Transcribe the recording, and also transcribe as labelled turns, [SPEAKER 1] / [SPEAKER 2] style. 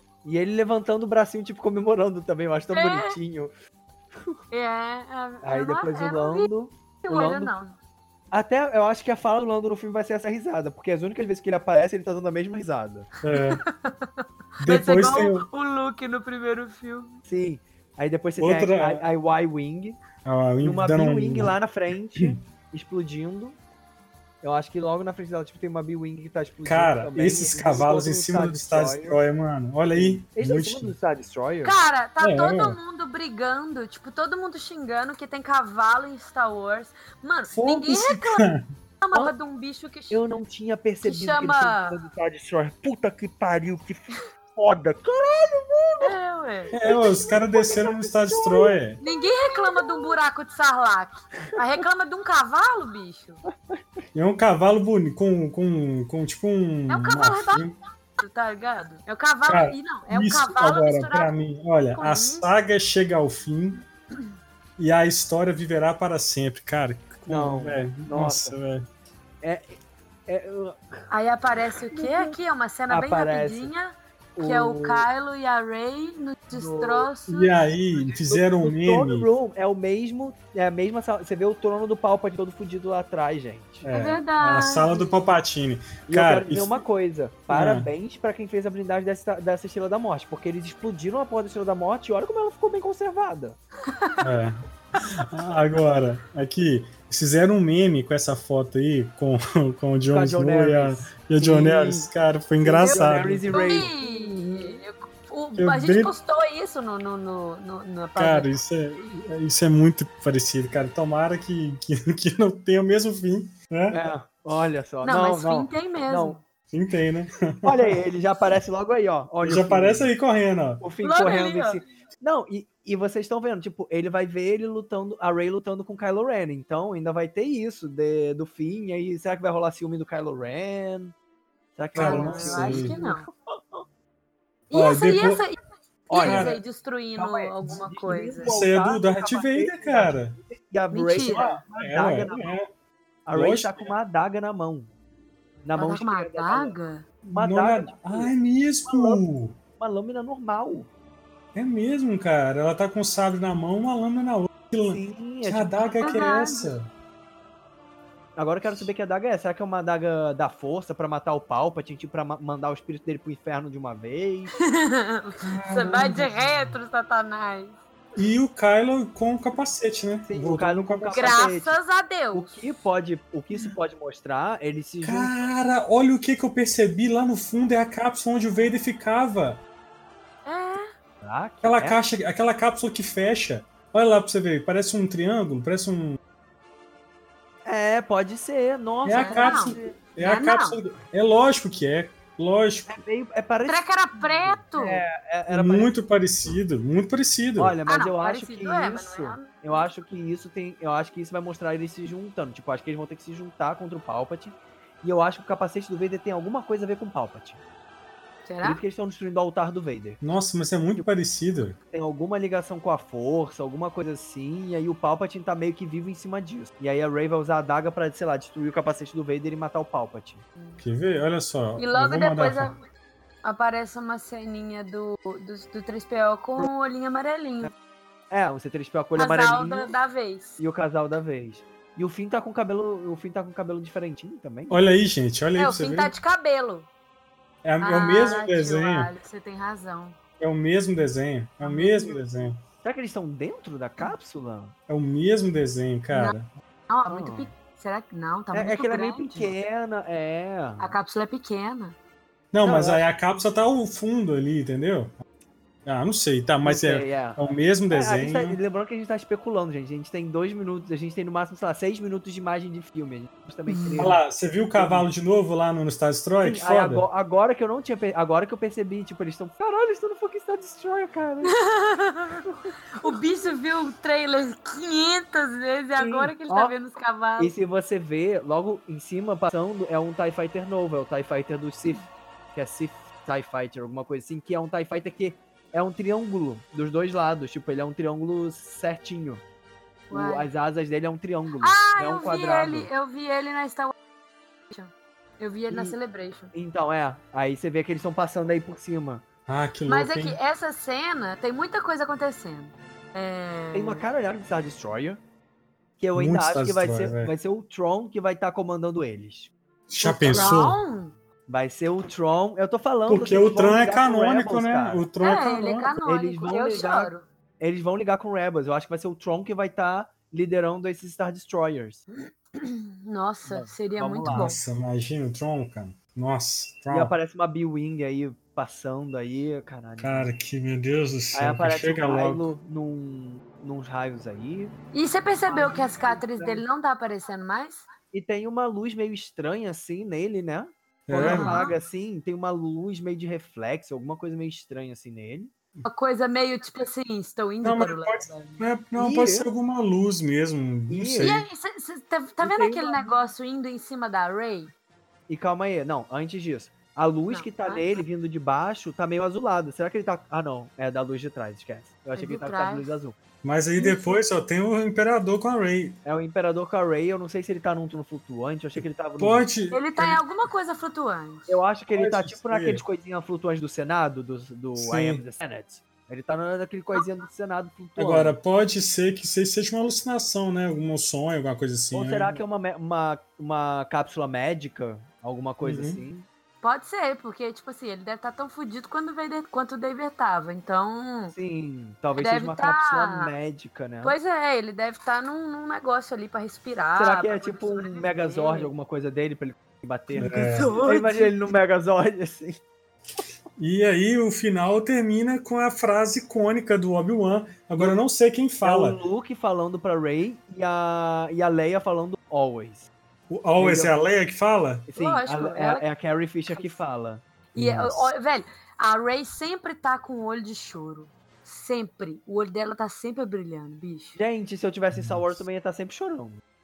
[SPEAKER 1] E ele levantando o bracinho, tipo, comemorando também, eu acho tão
[SPEAKER 2] É.
[SPEAKER 1] bonitinho.
[SPEAKER 2] É. é,
[SPEAKER 1] Aí
[SPEAKER 2] eu não-
[SPEAKER 1] depois
[SPEAKER 2] eu
[SPEAKER 1] o
[SPEAKER 2] não vi
[SPEAKER 1] Lando.
[SPEAKER 2] de
[SPEAKER 1] o
[SPEAKER 2] olho,
[SPEAKER 1] Lando-
[SPEAKER 2] não.
[SPEAKER 1] Até eu acho que a fala do Lando no filme vai ser essa risada, porque as únicas vezes que ele aparece, ele tá dando a mesma risada.
[SPEAKER 3] É.
[SPEAKER 2] Vai ser
[SPEAKER 3] Depois
[SPEAKER 2] igual
[SPEAKER 3] tem o.
[SPEAKER 2] o Luke no primeiro filme.
[SPEAKER 1] Sim. Aí depois você tem
[SPEAKER 3] Outra-
[SPEAKER 1] a- a, a Y-Wing,
[SPEAKER 3] Ah,
[SPEAKER 1] e uma
[SPEAKER 3] dando um-
[SPEAKER 1] B-Wing lá na frente, explodindo. Eu acho que logo na frente dela, tipo, tem uma B-Wing que tá explodindo
[SPEAKER 3] Cara,
[SPEAKER 1] também,
[SPEAKER 3] esses
[SPEAKER 1] e eles
[SPEAKER 3] cavalos
[SPEAKER 1] colocam
[SPEAKER 3] em
[SPEAKER 1] um
[SPEAKER 3] cima
[SPEAKER 1] Star
[SPEAKER 3] do Star
[SPEAKER 1] Destroyer.
[SPEAKER 3] Destroyer, mano. Olha aí.
[SPEAKER 1] Eles estão em cima do
[SPEAKER 3] Muito...
[SPEAKER 1] Star Destroyer?
[SPEAKER 2] Cara, tá
[SPEAKER 3] É.
[SPEAKER 2] todo mundo brigando. Tipo, todo mundo xingando que tem cavalo em Star Wars. Mano, ninguém
[SPEAKER 3] Foda-se, cara.
[SPEAKER 2] reclama de um bicho que
[SPEAKER 1] Eu não tinha percebido
[SPEAKER 2] Que
[SPEAKER 1] que,
[SPEAKER 2] chama-
[SPEAKER 1] eles estão em cima do Star Destroyer. Puta que pariu, que foda.
[SPEAKER 2] É, ué.
[SPEAKER 3] É, ó, os caras desceram no Star Destroyer.
[SPEAKER 2] Ninguém reclama de um buraco de sarlac. Mas reclama de um cavalo, bicho.
[SPEAKER 3] E é um cavalo bonito, com, com, com tipo um.
[SPEAKER 2] É um cavalo
[SPEAKER 3] marfim.
[SPEAKER 2] Tá ligado? É o cavalo.
[SPEAKER 3] Cara,
[SPEAKER 2] e não, é um
[SPEAKER 3] Isso
[SPEAKER 2] cavalo
[SPEAKER 3] agora,
[SPEAKER 2] misturado
[SPEAKER 3] pra mim, olha,
[SPEAKER 2] com
[SPEAKER 3] a
[SPEAKER 2] isso.
[SPEAKER 3] saga chega ao fim e a história viverá para sempre, cara.
[SPEAKER 1] Não,
[SPEAKER 3] velho.
[SPEAKER 1] nossa.
[SPEAKER 3] Nossa, velho.
[SPEAKER 1] É, eu-
[SPEAKER 2] Aí aparece o quê? Aqui é uma cena
[SPEAKER 1] Aparece
[SPEAKER 2] bem rapidinha, que é o Kylo e a Rey nos destroços.
[SPEAKER 3] E aí, fizeram um
[SPEAKER 1] o Throne
[SPEAKER 3] meme.
[SPEAKER 1] Room é o mesmo, é a mesma sala. Você vê o trono do Palpatine todo fudido lá atrás, gente.
[SPEAKER 2] É
[SPEAKER 3] É,
[SPEAKER 2] verdade.
[SPEAKER 3] a sala do Palpatine.
[SPEAKER 1] E
[SPEAKER 3] Cara,
[SPEAKER 1] eu quero dizer
[SPEAKER 3] isso- Ah.
[SPEAKER 1] uma coisa. Parabéns pra quem fez a blindagem dessa, dessa Estrela da Morte, porque eles explodiram a porta da Estrela da Morte e olha como ela ficou bem conservada.
[SPEAKER 3] É. Agora, aqui, fizeram um meme com essa foto aí, com, com o Jon
[SPEAKER 1] Com a
[SPEAKER 3] Snow
[SPEAKER 1] John
[SPEAKER 3] e a,
[SPEAKER 1] Harris.
[SPEAKER 3] e a John
[SPEAKER 1] Sim.
[SPEAKER 3] Harris. Cara, foi engraçado.
[SPEAKER 1] Harris e
[SPEAKER 2] Eu
[SPEAKER 1] Ray.
[SPEAKER 2] vi. Eu- o-
[SPEAKER 3] Eu
[SPEAKER 2] a gente
[SPEAKER 3] bem-
[SPEAKER 2] postou isso no, no, no, no- na
[SPEAKER 3] Cara,
[SPEAKER 2] página.
[SPEAKER 3] isso é, isso é muito parecido, cara. Tomara que, que, que não tenha o mesmo fim, né?
[SPEAKER 1] É, olha só.
[SPEAKER 2] não,
[SPEAKER 1] Não, não.
[SPEAKER 2] mas fim tem mesmo.
[SPEAKER 1] não.
[SPEAKER 3] Fim tem, né?
[SPEAKER 1] Olha aí, ele já aparece logo aí, ó. Olha
[SPEAKER 3] Ele
[SPEAKER 1] o
[SPEAKER 3] já
[SPEAKER 1] fim.
[SPEAKER 3] aparece aí correndo, ó.
[SPEAKER 1] O fim
[SPEAKER 2] Logo
[SPEAKER 1] correndo
[SPEAKER 2] ali,
[SPEAKER 1] em
[SPEAKER 2] ó.
[SPEAKER 1] si. Não, e, e vocês estão vendo, tipo, ele vai ver ele lutando, a Ray lutando com Kylo Ren. Então ainda vai ter isso de- do fim. e Aí será que vai rolar ciúme do Kylo Ren? Será que
[SPEAKER 3] Cara,
[SPEAKER 1] vai
[SPEAKER 2] eu
[SPEAKER 3] não
[SPEAKER 1] rolar um
[SPEAKER 3] sei.
[SPEAKER 2] acho que não. E
[SPEAKER 3] Ó,
[SPEAKER 2] essa, e
[SPEAKER 3] depois-
[SPEAKER 2] essa, e
[SPEAKER 1] Olha,
[SPEAKER 2] eles aí
[SPEAKER 3] cara,
[SPEAKER 2] destruindo
[SPEAKER 1] calma aí.
[SPEAKER 2] alguma coisa.
[SPEAKER 3] Isso aí é do Darth Vader, cara.
[SPEAKER 1] E a Ray
[SPEAKER 2] Mentira.
[SPEAKER 1] tá com uma
[SPEAKER 3] É,
[SPEAKER 1] adaga
[SPEAKER 3] ué,
[SPEAKER 1] na
[SPEAKER 3] é.
[SPEAKER 1] A Ray
[SPEAKER 3] Lógico.
[SPEAKER 1] tá com uma adaga na mão. Na
[SPEAKER 2] Ela
[SPEAKER 1] mão
[SPEAKER 2] tá com uma
[SPEAKER 1] esquerda. dela.
[SPEAKER 2] adaga?
[SPEAKER 1] Uma
[SPEAKER 3] Não
[SPEAKER 1] adaga,
[SPEAKER 3] é-
[SPEAKER 1] tipo,
[SPEAKER 3] Ah, é mesmo!
[SPEAKER 1] uma lâmina normal.
[SPEAKER 3] É mesmo, cara. Ela tá com o sabre na mão, uma lâmina na outra. Que lã-
[SPEAKER 1] Sim, é
[SPEAKER 3] que
[SPEAKER 1] tipo-
[SPEAKER 3] adaga que é
[SPEAKER 2] verdade.
[SPEAKER 3] essa?
[SPEAKER 1] Agora eu quero saber que adaga é. Será que é uma adaga da força pra matar o Palpatine, tipo, pra ma- mandar o espírito dele pro inferno de uma vez?
[SPEAKER 2] Você vai de retro, Satanás.
[SPEAKER 3] E o Kylo com o capacete, né?
[SPEAKER 1] Sim,
[SPEAKER 3] Voltou
[SPEAKER 1] o Kylo
[SPEAKER 3] com o
[SPEAKER 1] com o
[SPEAKER 3] capacete.
[SPEAKER 1] Capacete.
[SPEAKER 2] Graças a
[SPEAKER 1] O
[SPEAKER 2] Deus.
[SPEAKER 1] que pode, o que isso pode mostrar? Ele se junta.
[SPEAKER 3] Cara, olha o que, que eu percebi lá no fundo é a cápsula onde o Vader ficava.
[SPEAKER 2] É,
[SPEAKER 1] Será que
[SPEAKER 3] Aquela
[SPEAKER 1] é?
[SPEAKER 3] caixa, aquela cápsula que fecha. Olha lá pra você ver, parece um triângulo, parece um.
[SPEAKER 1] É, pode ser. Nossa.
[SPEAKER 3] É a
[SPEAKER 1] pode
[SPEAKER 3] cápsula.
[SPEAKER 1] ser.
[SPEAKER 3] É
[SPEAKER 2] Ah,
[SPEAKER 3] a
[SPEAKER 2] não.
[SPEAKER 3] cápsula. É lógico que é. Lógico.
[SPEAKER 1] É meio, é parecido.
[SPEAKER 2] será que era preto?
[SPEAKER 1] É, era parecido.
[SPEAKER 3] muito parecido, muito parecido.
[SPEAKER 1] Olha, mas
[SPEAKER 2] Ah, não,
[SPEAKER 1] eu acho que
[SPEAKER 2] parecido é, mas
[SPEAKER 1] isso,
[SPEAKER 2] não é.
[SPEAKER 1] eu acho que isso tem, eu acho que isso vai mostrar eles se juntando. Tipo, acho que eles vão ter que se juntar contra o Palpatine. E eu acho que o capacete do Vader tem alguma coisa a ver com o Palpatine. Por
[SPEAKER 2] Será?
[SPEAKER 1] isso que eles estão destruindo o altar do Vader.
[SPEAKER 3] Nossa, mas é muito parecido.
[SPEAKER 1] tem alguma ligação com a força, alguma coisa assim, e aí o Palpatine tá meio que vivo em cima disso. E aí a Rey vai usar a adaga pra, sei lá, destruir o capacete do Vader e matar o Palpatine.
[SPEAKER 3] Quer ver? Olha só.
[SPEAKER 2] E
[SPEAKER 3] eu
[SPEAKER 2] logo
[SPEAKER 3] vou mandar
[SPEAKER 2] depois
[SPEAKER 3] a
[SPEAKER 2] a- aparece uma ceninha do, do, do 3PO com o olhinho amarelinho.
[SPEAKER 1] É, um C3PO com
[SPEAKER 2] Casal
[SPEAKER 1] olho
[SPEAKER 2] da,
[SPEAKER 1] amarelinho
[SPEAKER 2] da vez.
[SPEAKER 1] e o casal da vez. E o Finn tá com cabelo, o Finn tá com cabelo diferentinho também.
[SPEAKER 3] Olha aí, gente. Olha aí
[SPEAKER 2] É,
[SPEAKER 3] pra
[SPEAKER 2] o
[SPEAKER 3] você
[SPEAKER 2] fim
[SPEAKER 3] ver.
[SPEAKER 2] tá de cabelo.
[SPEAKER 3] É, a- é o
[SPEAKER 2] Ah,
[SPEAKER 3] mesmo
[SPEAKER 2] tio
[SPEAKER 3] desenho.
[SPEAKER 2] Alex, você tem razão.
[SPEAKER 3] É o mesmo desenho. É o mesmo desenho.
[SPEAKER 1] Será que eles estão dentro da cápsula?
[SPEAKER 3] É o mesmo desenho, cara.
[SPEAKER 2] Não, é
[SPEAKER 1] Ah.
[SPEAKER 2] muito pequeno. Será que não? Tá
[SPEAKER 1] é,
[SPEAKER 2] muito
[SPEAKER 1] é que ela é meio
[SPEAKER 2] grande. né?
[SPEAKER 1] pequena, é.
[SPEAKER 2] A cápsula é pequena.
[SPEAKER 3] Não,
[SPEAKER 1] Não,
[SPEAKER 3] mas
[SPEAKER 1] eu
[SPEAKER 3] aí a cápsula tá ao fundo ali, entendeu? Ah, não sei, tá, mas
[SPEAKER 1] Não
[SPEAKER 3] é,
[SPEAKER 1] sei, é.
[SPEAKER 3] é o mesmo
[SPEAKER 1] É, a gente
[SPEAKER 3] desenho.
[SPEAKER 1] tá- lembrando que a gente tá especulando, gente. A gente tem dois minutos, a gente tem no máximo, sei lá, seis minutos de imagem de filme. A gente também cria.
[SPEAKER 3] Olha lá, você viu o cavalo de novo lá no, no Star Destroy? Que
[SPEAKER 1] Aí
[SPEAKER 3] foda.
[SPEAKER 1] agora, agora que eu não tinha. pe- Agora que eu percebi, tipo, eles estão. Caralho, eles estão no fucking Star Destroyer, cara.
[SPEAKER 2] O bicho viu o trailer 500 vezes e agora que ele tá
[SPEAKER 1] Ó,
[SPEAKER 2] vendo os cavalos.
[SPEAKER 1] e se você vê, logo em cima, passando, é um TIE Fighter novo, é o TIE Fighter do Sith. Que é Sith TIE Fighter, alguma coisa assim, que é um TIE Fighter que é um triângulo dos dois lados. Tipo, ele é um triângulo certinho. O-
[SPEAKER 2] Uai.
[SPEAKER 1] as asas dele é um triângulo.
[SPEAKER 2] Ah,
[SPEAKER 1] não é um
[SPEAKER 2] eu
[SPEAKER 1] quadrado.
[SPEAKER 2] vi ele, eu vi ele na Star Wars. Eu vi ele na
[SPEAKER 1] Hum.
[SPEAKER 2] Celebration.
[SPEAKER 1] Então, é. Aí você vê que eles estão passando aí por cima.
[SPEAKER 3] Ah, que louco,
[SPEAKER 2] Mas é que
[SPEAKER 3] hein?
[SPEAKER 2] essa cena tem muita coisa acontecendo. É...
[SPEAKER 1] Tem uma caralhada de Star Destroyer. Que eu ainda
[SPEAKER 3] Muito
[SPEAKER 1] acho
[SPEAKER 3] Star
[SPEAKER 1] que vai
[SPEAKER 3] Destroyer, é.
[SPEAKER 1] ser,
[SPEAKER 3] velho.
[SPEAKER 1] vai ser o Tron que vai estar comandando eles.
[SPEAKER 3] Já
[SPEAKER 2] O
[SPEAKER 3] pensou?
[SPEAKER 2] Tron?
[SPEAKER 1] Vai ser o Tron. Eu tô falando.
[SPEAKER 3] Porque
[SPEAKER 1] eles
[SPEAKER 3] o
[SPEAKER 1] vão
[SPEAKER 3] Tron é
[SPEAKER 1] ligar com
[SPEAKER 3] canônico,
[SPEAKER 1] Rebels,
[SPEAKER 3] né?
[SPEAKER 1] cara.
[SPEAKER 3] O Tron é,
[SPEAKER 2] É, ele é
[SPEAKER 3] canônico.
[SPEAKER 2] canônico.
[SPEAKER 1] Eles vão
[SPEAKER 2] eu
[SPEAKER 1] ligar-
[SPEAKER 2] choro.
[SPEAKER 1] Eles vão ligar com Rebels. Eu acho que vai ser o Tron que vai estar liderando esses Star Destroyers.
[SPEAKER 2] Nossa,
[SPEAKER 1] Bom,
[SPEAKER 2] seria
[SPEAKER 1] vamos
[SPEAKER 2] muito
[SPEAKER 1] lá.
[SPEAKER 2] bom.
[SPEAKER 3] Nossa, imagina o Tron, cara. Nossa,
[SPEAKER 1] E
[SPEAKER 3] Tron.
[SPEAKER 1] aparece uma B-Wing aí passando aí. Caralho.
[SPEAKER 3] Cara, que meu Deus do
[SPEAKER 1] aí
[SPEAKER 3] céu. que
[SPEAKER 1] aparece o
[SPEAKER 3] Chega logo.
[SPEAKER 1] Kylo num, nos raios aí.
[SPEAKER 2] E você
[SPEAKER 1] Ah,
[SPEAKER 2] percebeu que as cicatriz dele não tá aparecendo mais?
[SPEAKER 1] E tem uma luz meio estranha assim nele, né? Quando
[SPEAKER 3] É,
[SPEAKER 2] Aham.
[SPEAKER 1] apaga assim, tem uma luz meio de reflexo, alguma coisa meio estranha assim nele.
[SPEAKER 2] Uma coisa meio tipo assim, estou indo
[SPEAKER 3] Não, mas
[SPEAKER 2] para o
[SPEAKER 3] pode-
[SPEAKER 2] lado.
[SPEAKER 3] né? Não,
[SPEAKER 1] Ih,
[SPEAKER 3] pode
[SPEAKER 1] eu-
[SPEAKER 3] ser alguma luz mesmo. Não
[SPEAKER 1] Ih,
[SPEAKER 3] sei.
[SPEAKER 2] E aí, cê, cê tá, tá
[SPEAKER 1] E
[SPEAKER 2] vendo
[SPEAKER 1] tem
[SPEAKER 2] aquele negócio indo em cima da Ray?
[SPEAKER 1] E calma aí, não, antes disso. A luz
[SPEAKER 2] Não,
[SPEAKER 1] que tá
[SPEAKER 2] tá.
[SPEAKER 1] nele, vindo de baixo, tá meio azulada. Será que ele tá. Ah, não, é da luz de trás, esquece. Eu achei
[SPEAKER 2] É
[SPEAKER 1] que ele
[SPEAKER 2] de
[SPEAKER 1] tava com a
[SPEAKER 2] trás.
[SPEAKER 1] luz azul.
[SPEAKER 3] Mas aí depois só tem o Imperador com a Rey.
[SPEAKER 1] É o Imperador Carrey, eu não sei se ele tá num turno flutuante, eu achei que ele tava num-
[SPEAKER 3] Pode.
[SPEAKER 2] Ele tá em alguma coisa flutuante.
[SPEAKER 1] Eu acho que ele tá
[SPEAKER 3] Pode
[SPEAKER 1] tipo
[SPEAKER 3] ser.
[SPEAKER 1] naqueles coisinhas flutuantes do Senado, do, do I am
[SPEAKER 3] Sim.
[SPEAKER 1] the Senate. Ele tá na- naquele coisinha do Senado flutuante.
[SPEAKER 3] Agora, pode ser que se- seja uma alucinação, né? Algum sonho, alguma coisa assim.
[SPEAKER 1] Ou
[SPEAKER 3] né?
[SPEAKER 1] será que é uma, me- uma, uma cápsula médica, alguma coisa
[SPEAKER 3] Uhum.
[SPEAKER 1] assim?
[SPEAKER 2] Pode ser, porque, tipo assim, ele deve estar tão fudido quanto o Vader, quanto o David tava. Então.
[SPEAKER 1] Sim, talvez
[SPEAKER 2] Deve
[SPEAKER 1] seja uma
[SPEAKER 2] tá-
[SPEAKER 1] cápsula médica, né?
[SPEAKER 2] Pois é, ele deve estar num, num negócio ali pra respirar.
[SPEAKER 1] Será que é
[SPEAKER 2] pra
[SPEAKER 1] tipo
[SPEAKER 2] poder
[SPEAKER 1] um
[SPEAKER 2] sobreviver.
[SPEAKER 1] Megazord, alguma coisa dele pra ele bater?
[SPEAKER 3] É.
[SPEAKER 1] Eu imagino ele no Megazord, assim.
[SPEAKER 3] E aí o final termina com a frase icônica do Obi-Wan. Agora eu não sei quem
[SPEAKER 1] É
[SPEAKER 3] fala.
[SPEAKER 1] o Luke falando pra Ray e a, e a Leia falando always.
[SPEAKER 3] O Always é a Leia que fala?
[SPEAKER 1] Sim,
[SPEAKER 2] Lógico,
[SPEAKER 1] a- é,
[SPEAKER 2] ela-
[SPEAKER 1] é a Carrie Fisher que fala.
[SPEAKER 2] E,
[SPEAKER 3] Nossa.
[SPEAKER 2] ó, velho, a Ray sempre tá com o olho de choro. Sempre. O olho dela tá sempre brilhando, bicho.
[SPEAKER 1] Gente, se eu tivesse em Star Wars, eu também ia estar sempre chorando.